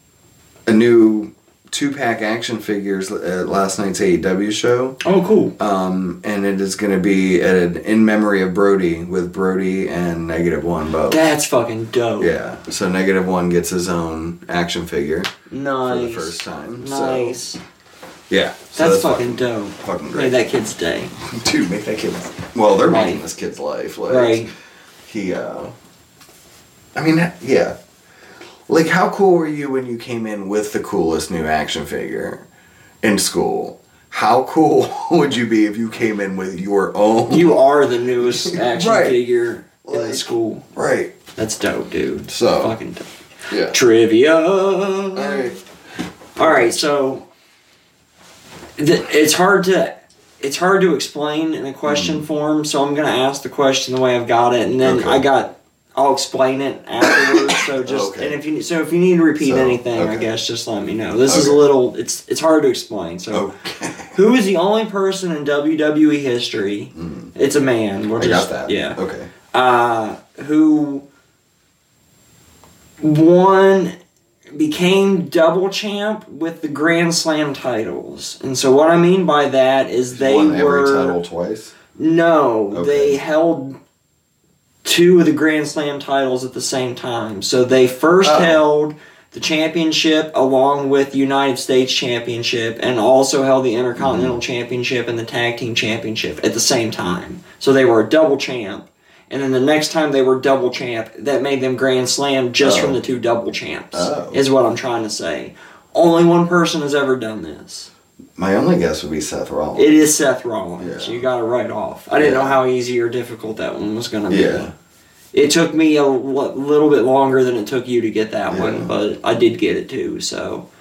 a new two pack action figures at last night's AEW show, Oh, cool. um, and it is going to be an in memory of Brody with Brody and Negative One both. That's fucking dope. yeah, so Negative One gets his own action figure Nice. for the first time. Nice. So, yeah, so that's, fucking dope. fucking Made great. that kid's day. Dude, make that kid. Well, they're Right. making this kid's life. Like, Right. he uh i mean yeah like how cool were you when you came in with the coolest new action figure in school how cool would you be if you came in with your own You are the newest action Right. figure in the Like- school. right That's dope, dude. So- fucking dope. yeah Trivia. all right All right, so th- it's hard to it's hard to explain in a question form. So I'm gonna ask the question the way I've got it, and then Hmm. Okay. I got I'll explain it afterwards. so just Okay. and if you so if you need to repeat So, anything, I okay. guess just let me know. This is a Okay. little it's it's hard to explain. So okay who is the only person in WWE history? It's a man. We're Hmm. i got just, that Yeah okay uh, who won became double champ with the Grand Slam titles. And so what I mean by that is they won were every title twice no, Okay. they held two of the Grand Slam titles at the same time. So they first Oh. held the championship along with the United States Championship and also held the Intercontinental Mm-hmm. Championship and the Tag Team Championship at the same time. So they were a double champ. And then the next time they were double champ, that made them Grand Slam just from Oh. the two double champs, Oh. is what I'm trying to say. Only one person has ever done this. my only guess would be seth rollins It is Seth Rollins. Yeah. You got it right off. I didn't know Yeah. how easy or difficult that one was going to be. yeah It took me a l- little bit longer than it took you to get that Yeah. one, but I did get it too. So,